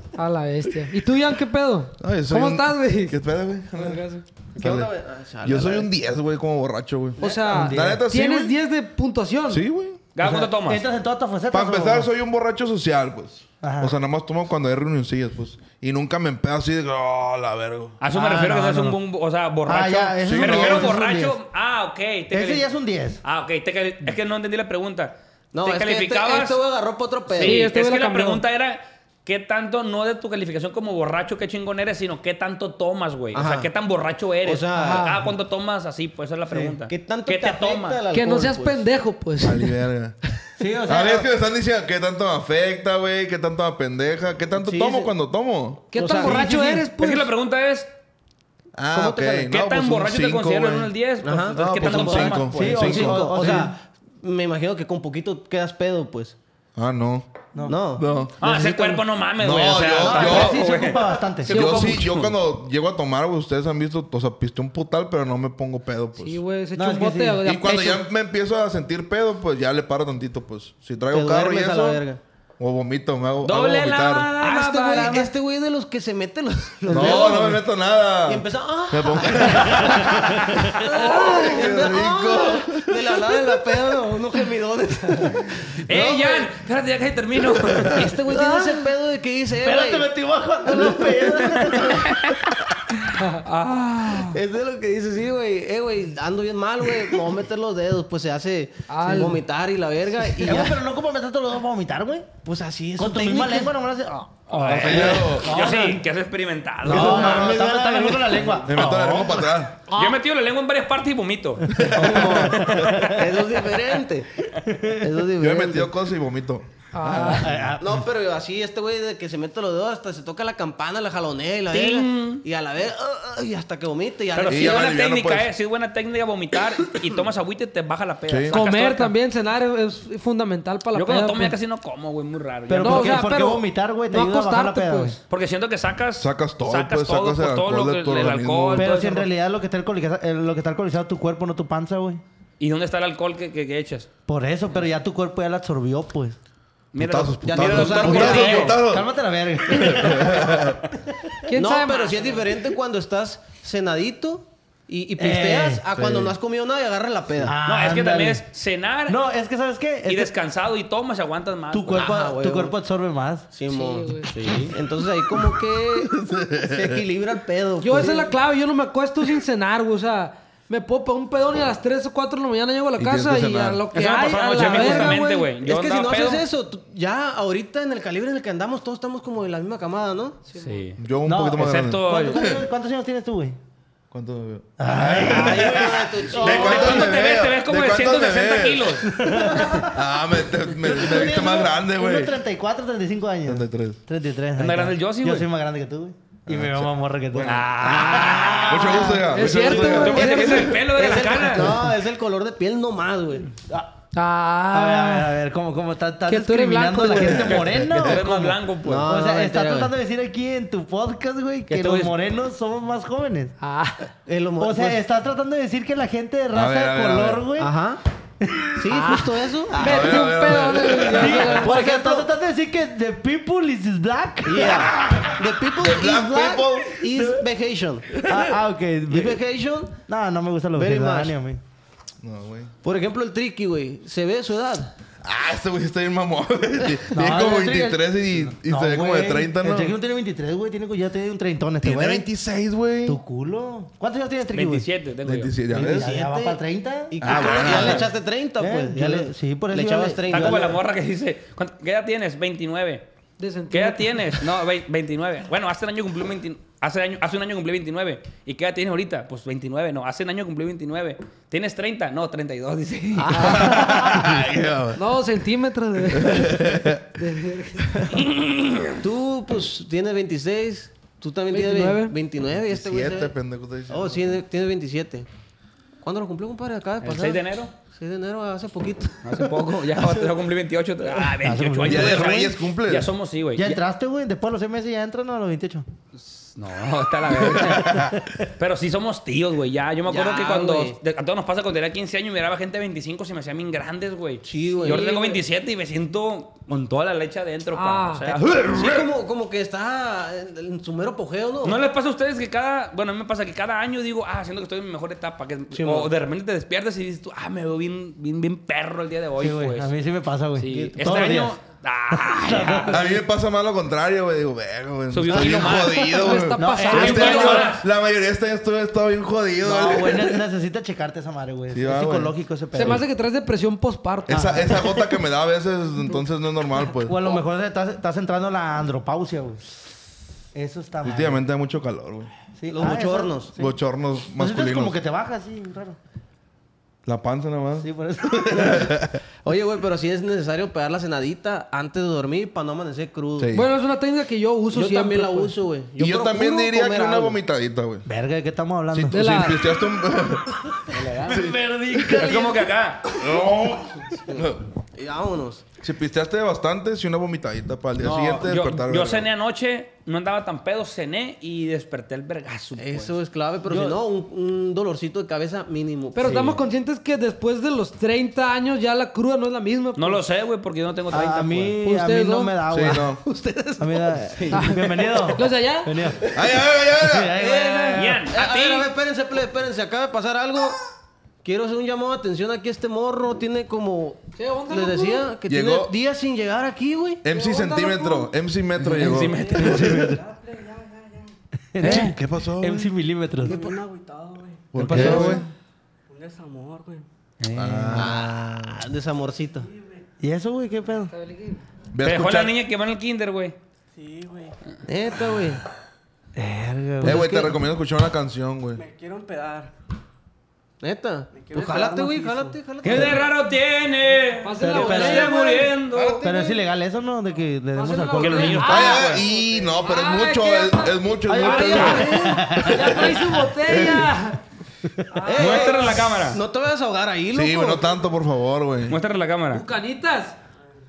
A la bestia. ¿Y tú, Ian, qué pedo? Ay, soy ¿Cómo un- estás, güey? ¿Qué espera, güey? ¿Qué onda, güey? Dale. Ah, chale, Yo la soy verga. un 10, güey, como borracho, güey. O sea, La neta, sí, tienes güey. 10 de puntuación. Sí, güey. Gabo, ¿cuánto tomas? Entras en todas tus facetas. Para empezar, güey. soy un borracho social, pues. Ajá. O sea, nada más tomo cuando hay reunioncillas, pues. Y nunca me empedo así de, que, oh, la verga. A eso me Ah, no, refiero que no, no, es un bum- o sea, borracho. Ah, ya, eso me no, refiero a ese es un borracho. diez. Ah, ok. te Ese cali- ya es un 10. Ah, ok. te cali- Es que no entendí la pregunta. No, ¿Te es que este, calificabas? este güey agarró para otro pedo. Sí, Sí, es este que güey la la cambió. pregunta era qué tanto, no de tu calificación como borracho, qué chingón eres, sino qué tanto tomas, güey. O sea, Ajá. qué tan borracho eres. O sea, ah, cuánto tomas así, pues esa es la pregunta. ¿Qué tanto ¿Qué te, afecta el alcohol, Que no seas pues? pendejo, pues. Vale, verga. Sí, o a sea, ver, es que me están diciendo qué tanto me afecta, güey, qué tanto me pendeja, qué tanto Sí, tomo sí. cuando tomo. ¿Qué O tan sea, sí, borracho sí, sí. eres, Es pues? que la pregunta es Ah, ¿Cómo ok. te cali- No, qué pues, tan un borracho te cinco, consideras güey. del 1 al 10. Pues, Ajá. entonces, No, ¿Qué pues, tanto un tomas? cinco, pues? Sí, un o- cinco. o- O sea, me imagino que con poquito quedas pedo, pues. Ah, no. No. No. Ah, ese Necesito- cuerpo no mames, No, güey. o sea, yo- Ah, tampoco, pero yo- sí, se güey. ocupa bastante. Sí, yo ocupa sí, mucho. yo cuando llego a tomar, güey, ustedes han visto, o sea, piste un putal, pero no me pongo pedo, pues. Sí, güey, se No, echó es un que bote sí. de Y a cuando pecho. ya me empiezo a sentir pedo, pues ya le paro tantito, pues. Si traigo Te carro y duermes a la eso. verga. O vomito, me hago, Doble hago vomitar. lavada. Ah, este Para güey- más. este güey es de los que se mete los, los No, dedos, no me güey. meto nada. Y empezó, ah, Me pongo. ah, qué ah, de la nada de la pedo, unos gemidones. ¡Eh, Jan! Espérate, ya casi termino. Ah, Este güey tiene ese pedo de que dice, eh, Espérate, güey, metí bajo ando los pedos. Ah. Es de lo que dice, sí, güey. Eh, güey, ando bien mal, güey. Me voy a meter los dedos. Pues se hace Al- vomitar y la verga. Y Eh, güey, ya. pero no como meterte los dos para vomitar, güey. Pues así es. Con su tu misma técnica. lengua nomás haces... ah. Yo sí, que has experimentado. No, no, no, no, me está duele la está mejor lengua. con la lengua. Me meto la lengua para atrás. Yo he metido la lengua en varias partes y vomito. Eso es diferente. Eso es diferente. Yo he metido cosas y vomito. Ah. No, pero así este güey de que se mete los dedos hasta se toca la campana, la jalonea y la verga. Ting. Y a la vez, y hasta que vomita. Y a Pero la Sí, si ya es me buena aliviano, técnica, pues. eh. Si es buena técnica vomitar y tomas agüita y te baja la peda. Sí. Sacas todo Comer el- también, cenar es, es fundamental para la Yo cuando peda, tomo ya pues. casi no como, güey. Muy raro. Pero Ya no- No, ¿por o qué, sea, por qué pero vomitar, güey? Te no ayuda a bajar la acostarte, peda, güey. pues. Porque siento que sacas... Sacas todo, Sacas pues, todo, sacas el pues, todo alcohol lo de que- tu el organismo. alcohol. todo Pues, Pero si eso. en realidad lo que está alcoholizado, eh, lo que está alcoholizado es tu cuerpo, no tu panza, güey. ¿Y dónde está el alcohol que, que- que echas? Por eso, pero ya tu cuerpo ya la absorbió, pues. Putazos, ya putazos, mira los putazos, árboles, putazos, tío. putazos. Cálmate la verga. ¿Quién no, sabe pero más? sí es diferente cuando estás cenadito y, y pisteas Eh, a cuando no has comido nada y agarras la peda. Ah, No, es que ándale. también es cenar No, es que ¿sabes qué? y Es que descansado y tomas y aguantas más. tu güey. cuerpo, Ajá, güey, tu güey. cuerpo absorbe más. Sí, mo. güey. Sí. Entonces ahí como que se equilibra el pedo. Yo pues. esa es la clave, yo no me acuesto sin cenar, güey. O sea, me puedo pegar un pedón y a las 3 o 4 de la mañana llego a la Y casa tienes que y a cenar. lo que Eso me hay, pasó a anoche la a mí justamente, verga, güey. güey. Yo es que si andaba no pedo. haces eso, tú- ya ahorita en el calibre en el que andamos todos estamos como de la misma camada, ¿no? Ah, Sí. Yo un No, poquito más grande. Excepto... ¿Cuántos años, cuántos años tienes tú, güey? ¿Cuánto me veo? Ay, güey, tu ¿De chico. cuánto cuánto me te ves? veo? Te ves como ¿De de cuánto me 160 ves? kilos. Ah, me, te- me, me he visto más grande, güey. Unos 34, 35 años. 33. 33. Es ahí más grande está. el Yossi, Yo güey. soy más grande que tú, güey. Y me veo más morro que tú. Ah, Mucho gusto, ya. Es Mucho cierto, gusto, ya. güey. Te voy a eres- sacar el pelo de Es la el- cara. no, es el color de piel nomás, güey. Ah, A ver, a ver, Ah, a ver, ¿cómo, cómo estás, estás Que tú eres discriminando blanco, a la güey. gente morena? Que te o ves más cómo? blanco, pues. No, o sea, no, estás mentira, tratando de decir aquí en tu podcast, güey, Que que tú los eres- morenos somos más jóvenes. ah. El homo- O sea, pues- estás tratando de decir que la gente de raza ver, a ver, de a color, ver. güey. Ajá. Sí, justo eso. Ah, ver, Vete a un ver, a pedón. ver. güey. Sí, Ya, porque estás tratando de decir que the people is black. Yeah. The people The black is black people. is vacation. Ah, ah, ok. Is vacation. No, no me gustan los Very vegetarianos, güey. No, güey. Por ejemplo, el tricky, güey. Se ve su edad. Ah, este güey está bien mamón. Tiene No, como el Tricky- 23 y, y se ve como de 30, ¿no? El Tricky no tiene 23, güey. Tiene, ya tiene un treintón este, Tiene güey. 26, güey. Tu culo. ¿Cuántos años tienes, Tricky, güey? 27 tengo yo. 27, ya Ya, ves. ya va para 30. Y Ah, que- bueno. ya le echaste 30, Eh, pues. yo Ya le- le, sí, por eso Le yo echabas le- 30. Está como la morra que dice, "¿Cuánto- ¿qué edad tienes? 29. de ¿Qué edad centímetro. tienes? No, vei- 29. Bueno, hace un año cumplí un 20 hace, año- hace un año cumplí 29. ¿Y qué edad tienes ahorita? Pues 29, no. Hace un año cumplí 29. ¿Tienes 30? No, 32, dice. Ay, ya, No, centímetros. güey. Tú, pues, tienes 26. Tú también 29. tienes 29. Y este güey. se ve- Siete, pendejo. te dice. Oh, sí, tienes 27. ¿Cuándo lo cumplió, compadre? Acá de ¿El pasar. 6 de enero? 6 de enero, hace poquito. Hace poco, ya, ya cumplí 28. Ah, 28 años. Ya de güey. Reyes cumples. Ya somos, sí, güey. Ya Ya- entraste, güey. Después de los seis meses ya entran a los 28. No, está la verga. Pero sí somos tíos, güey. Ya, yo me acuerdo Ya, que cuando. güey. de- a todos nos pasa cuando tenía 15 años y miraba gente de 25, se me hacían bien grandes, güey. Sí, güey. Y ahora tengo Sí, güey. 27 y me siento con toda la leche adentro, Ah. pa. O sea, Sí, como, como que está en, en su mero apogeo, ¿no? ¿No Ah, les pasa a ustedes que cada... Bueno, a mí me pasa que cada año digo, ah, siento que estoy en mi mejor etapa. Que, Sí, o mo. de repente te despiertas y dices tú, ah, me veo bien, bien, bien perro el día de hoy, Sí, güey. pues. A mí sí me pasa, güey. Sí. Que- Este todos los año... días. Ah, A mí me pasa más lo contrario, güey. Digo, verga, güey. Subió Estoy un bien kilo más. jodido, Me güey. está No, pasando. es Este que- año, horas. la mayoría de este año estuve, estaba bien jodido, No, güey. güey, ne- necesitas checarte esa madre, güey. Sí, es va, güey. psicológico ese pedo. Se me hace que traes depresión postparto. Esa, esa gota que me da a veces, entonces no es normal, pues. O a lo mejor estás, estás entrando a la andropausia, güey. Eso está mal. Últimamente hay mucho calor, güey. Sí. Ah, Los bochornos. eso- sí. Bochornos ¿No sientes masculinos. como que te baja así, raro. La panza nada más. Sí, por eso. Oye, güey, pero sí es necesario pegar la cenadita antes de dormir para no amanecer crudo. Sí. Bueno, es una técnica que yo uso Yo siempre. también la pues. uso, güey. y yo también procuro diría comer que una algo. vomitadita, güey. Verga, ¿de qué estamos Si, hablando? De la- si pisteaste un... es como que acá... No. Y vámonos. Si pisteaste bastante, si una vomitadita para el día No, siguiente yo, despertar. yo verga. cené anoche, no andaba tan pedo, cené y desperté el vergazo. pues. Eso es clave, pero si no, un, un dolorcito de cabeza mínimo. Pero Sí. estamos conscientes que después de los 30 años ya la cruda no es la misma. No pues. lo sé, güey, porque yo no tengo 30. A, a pues. mí, a mí Ustedes no dos. me da, Sí, güey. no. A mí da... Bienvenido. ¿Los de allá? Bienvenido. ¡Ay, ay, ay! ay. Ay, güey. Bien, Eh, a a ti. ver, a ver, espérense, ple- espérense. Acaba de pasar algo. Quiero hacer un llamado de atención aquí. Este morro tiene como. ¿Qué onda, Les loco? decía que Llegó- Em- tiene días sin llegar aquí, güey. MC onda, pues, Centímetro, loco? MC Metro llegó. Sí, me- ¿Eh? ¿Qué pasó? güey? 11 milímetros. Me pone agüitado, güey. ¿Por ¿Qué pasó, güey? Un desamor, güey. Ah, desamorcito. ¿Y eso, güey? ¿Qué pedo? Ve Te a dejó la escuchar- niña que va en el kinder, güey. Sí, güey. Neta, güey. Verga, Eh, güey. güey, te recomiendo escuchar una canción, güey. Me quiero empedar. Neta. Me quiero Pues jálate, quedar güey, macizo. jálate, jálate. ¿Qué de raro Eh, tiene? Pásale Que la te botella, esté güey. muriendo. Pero es ilegal eso, ¿no? De que le demos Pásale la Ah, alcohol a los botella. Ah, niños. Ay, ay, güey. y no, pero es Ay, mucho, qué es, pa- es mucho, es Ay, mucho. ay, Allá trae su botella. Eh, Muéstrale eh, la cámara. No te vayas a ahogar ahí, loco. Sí, güey, no tanto, por favor, güey. Muéstrale la cámara. Bucanitas.